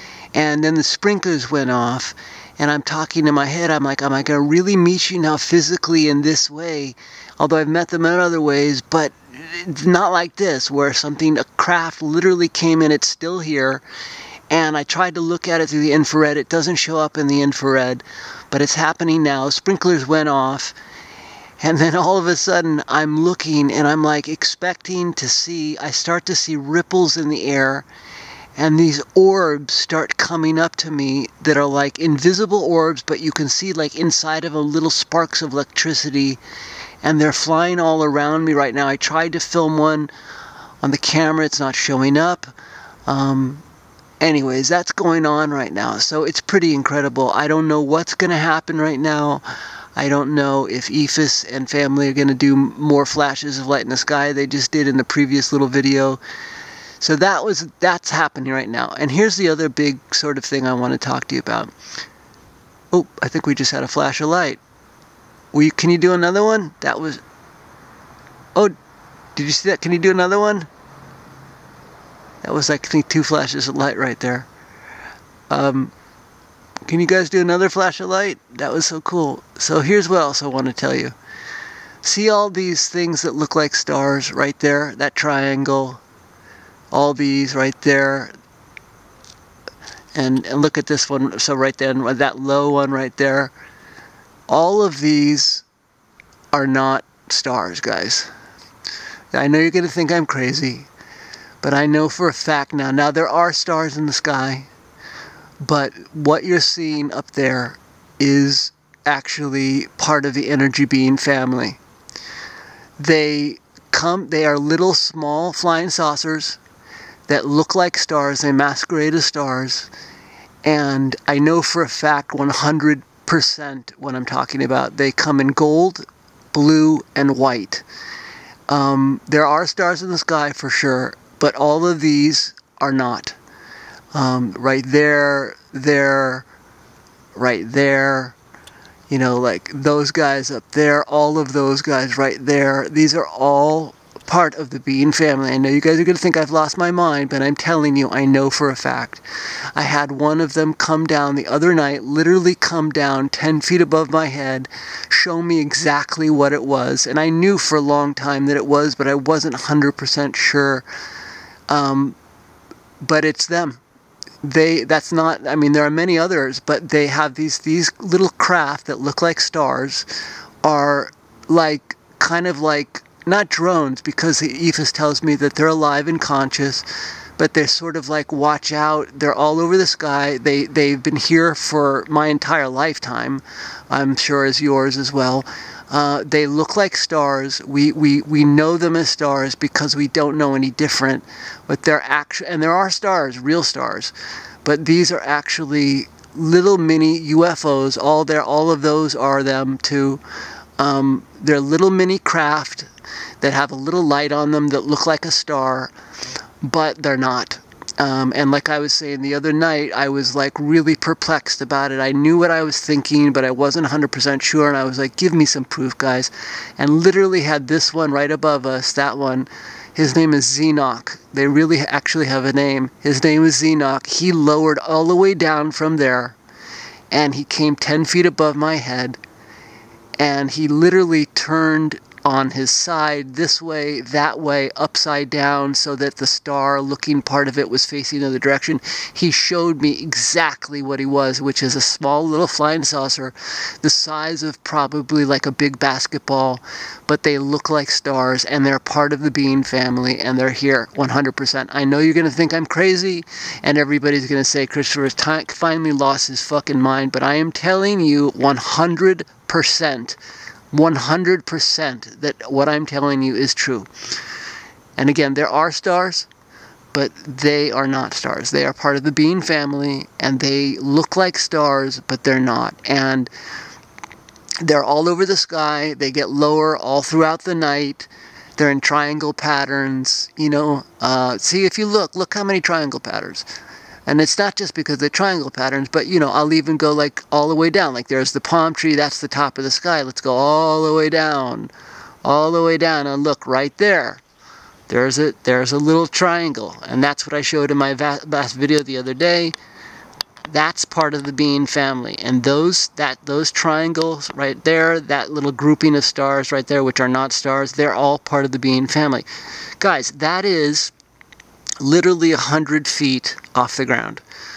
And then the sprinklers went off and I'm talking in my head. I'm like, am I going to really meet you now physically in this way? Although I've met them in other ways, but not like this, where something, a craft literally came in, it's still here. And I tried to look at it through the infrared. It doesn't show up in the infrared, but it's happening now. Sprinklers went off. And then all of a sudden, I'm looking and I'm like expecting to see, I start to see ripples in the air. And these orbs start coming up to me that are like invisible orbs, but you can see like inside of them little sparks of electricity and they're flying all around me right now. I tried to film one on the camera, it's not showing up. Um, anyways, that's going on right now. So it's pretty incredible. I don't know what's going to happen right now. I don't know if Efus and family are going to do more flashes of light in the sky. They just did in the previous little video. So that was that's happening right now. And here's the other big sort of thing I want to talk to you about. Oh, I think we just had a flash of light. You, can you do another one? That was. Oh, did you see that? Can you do another one? That was like I think two flashes of light right there. Um, can you guys do another flash of light? That was so cool. So here's what else I want to tell you. See all these things that look like stars right there? That triangle. All these right there. And, and look at this one. So right there, that low one right there all of these are not stars, guys. I know you're going to think I'm crazy, but I know for a fact now. Now, there are stars in the sky, but what you're seeing up there is actually part of the energy being family. They come, they are little small flying saucers that look like stars, they masquerade as stars, and I know for a fact 100 percent what I'm talking about. They come in gold, blue, and white. Um, there are stars in the sky for sure, but all of these are not. Um, right there, there, right there, you know, like those guys up there, all of those guys right there. These are all part of the Being family. I know you guys are going to think I've lost my mind, but I'm telling you, I know for a fact. I had one of them come down the other night, literally come down 10 feet above my head, show me exactly what it was. And I knew for a long time that it was, but I wasn't 100% sure. Um, but it's them. They that's not I mean there are many others, but they have these these little craft that look like stars are like kind of like not drones because the Efus tells me that they're alive and conscious, but they're sort of like watch out. They're all over the sky. They they've been here for my entire lifetime. I'm sure as yours as well. Uh, they look like stars. We, we we know them as stars because we don't know any different. But they're actual, and there are stars, real stars, but these are actually little mini UFOs. All there, all of those are them too. Um, they're little mini craft that have a little light on them that look like a star, but they're not. Um, and like I was saying the other night, I was like really perplexed about it. I knew what I was thinking, but I wasn't 100% sure. And I was like, give me some proof, guys. And literally had this one right above us, that one. His name is Xenoc. They really actually have a name. His name is Xenoc. He lowered all the way down from there and he came 10 feet above my head and he literally turned on his side this way, that way, upside down, so that the star looking part of it was facing the other direction. He showed me exactly what he was, which is a small little flying saucer, the size of probably like a big basketball, but they look like stars and they're part of the Being family and they're here 100%. I know you're going to think I'm crazy and everybody's going to say Christopher has finally lost his fucking mind, but I am telling you 100%. 100% that what I'm telling you is true. And again, there are stars, but they are not stars. They are part of the Being family, and they look like stars, but they're not. And they're all over the sky. They get lower all throughout the night. They're in triangle patterns, you know. Uh, see, if you look, look how many triangle patterns. And it's not just because they're triangle patterns, but you know, I'll even go like all the way down. Like there's the palm tree, that's the top of the sky. Let's go all the way down, all the way down, and look right there. There's a there's a little triangle, and that's what I showed in my last video the other day. That's part of the being family, and those that those triangles right there, that little grouping of stars right there, which are not stars, they're all part of the being family. Guys, that is literally a hundred feet off the ground.